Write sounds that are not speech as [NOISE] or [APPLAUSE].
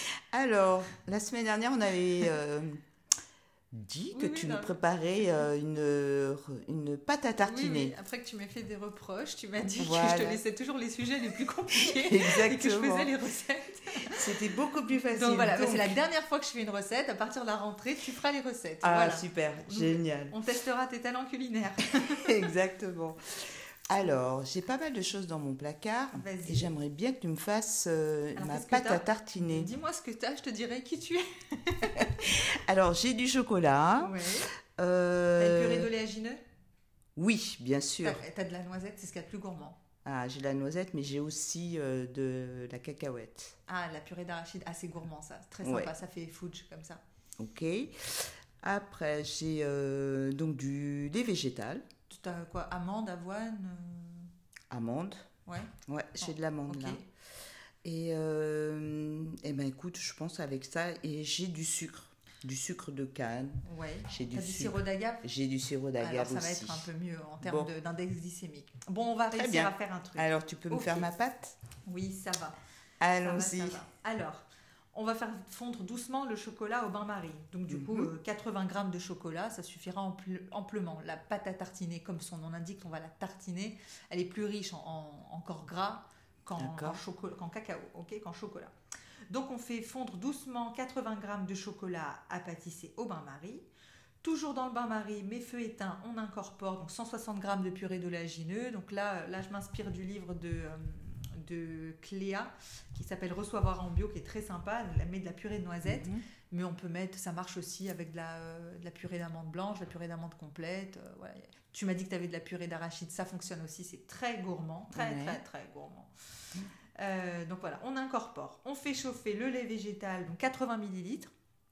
Alors, la semaine dernière, on avait euh, dit que Oui, oui, tu non, nous mais- préparais euh, une, une pâte à Oui, tartiner. oui, Après que tu m'as fait des reproches, tu m'as dit que je Voilà. te laissais toujours les sujets les plus compliqués [LAUGHS] et que je [LAUGHS] Exactement. faisais les recettes. C'était beaucoup plus facile. Donc voilà, bah, Donc- c'est la dernière fois que je fais une recette. À partir de la rentrée, tu feras les recettes. Ah, Voilà. super, Mm. [LAUGHS] génial. [LAUGHS] On testera tes talents culinaires. Exactement. Alors, j'ai pas mal de choses dans mon placard Vas-y. et j'aimerais bien que tu me fasses euh, Alors, ma qu'est-ce que pâte t'as à tartiner. Dis-moi ce que t'as, je te dirai qui tu es. Alors, j'ai du chocolat. Ouais. T'as Hein euh, une purée d'oléagineux Oui, bien sûr. T'as t'as de la noisette, c'est ce qu'il y a de plus gourmand. Ah, j'ai la noisette, mais j'ai aussi euh, de la cacahuète. Ah, la purée d'arachide, ah, c'est gourmand ça. C'est Très Ouais. sympa, ça fait fudge comme ça. Ok. Après, j'ai euh, donc du, des végétales, T'as quoi Amande, avoine euh, amandes. Ouais, Ouais, j'ai de l'amande ok. là. Et, euh, eh ben écoute, je pense avec ça, et j'ai du sucre, du sucre de canne, Ouais. j'ai du, T'as du sucre- sirop d'agave j'ai du sirop Alors d'agave ça va aussi. être un peu mieux en Bon. termes de- d'index glycémique. Bon, on va réussir bien. à faire un truc. Alors, tu peux me Ok. faire ma pâte Oui, ça va. ça va, ça Allons-y. va. Alors, on va faire fondre doucement le chocolat au bain-marie. Donc du coup, Mhm. euh, 80 grammes de chocolat, ça suffira ample- amplement. La pâte à tartiner, comme son nom l'indique, on va la tartiner. Elle est plus riche en, en- en corps gras qu'en D'accord. qu'en choco- qu'en cacao, ok, qu'en chocolat. Donc on fait fondre doucement 80 grammes de chocolat à pâtisser au bain-marie. Toujours dans le bain-marie, mais feu éteint, on incorpore donc 160 grammes de purée d'oléagineux. Donc là, euh, là je m'inspire du livre de, euh, de Cléa qui s'appelle Recevoir en bio, qui est très sympa. Elle met de la purée de noisettes, Mhm. mais on peut mettre, ça marche aussi avec de la, euh, de la purée d'amande blanche, de la purée d'amande complète. euh, voilà. Tu m'as dit que tu avais de la purée d'arachide, ça fonctionne aussi, c'est très gourmand, très Ouais. très très gourmand. Euh, donc voilà, on incorpore, on fait chauffer le lait végétal, donc 80 millilitres.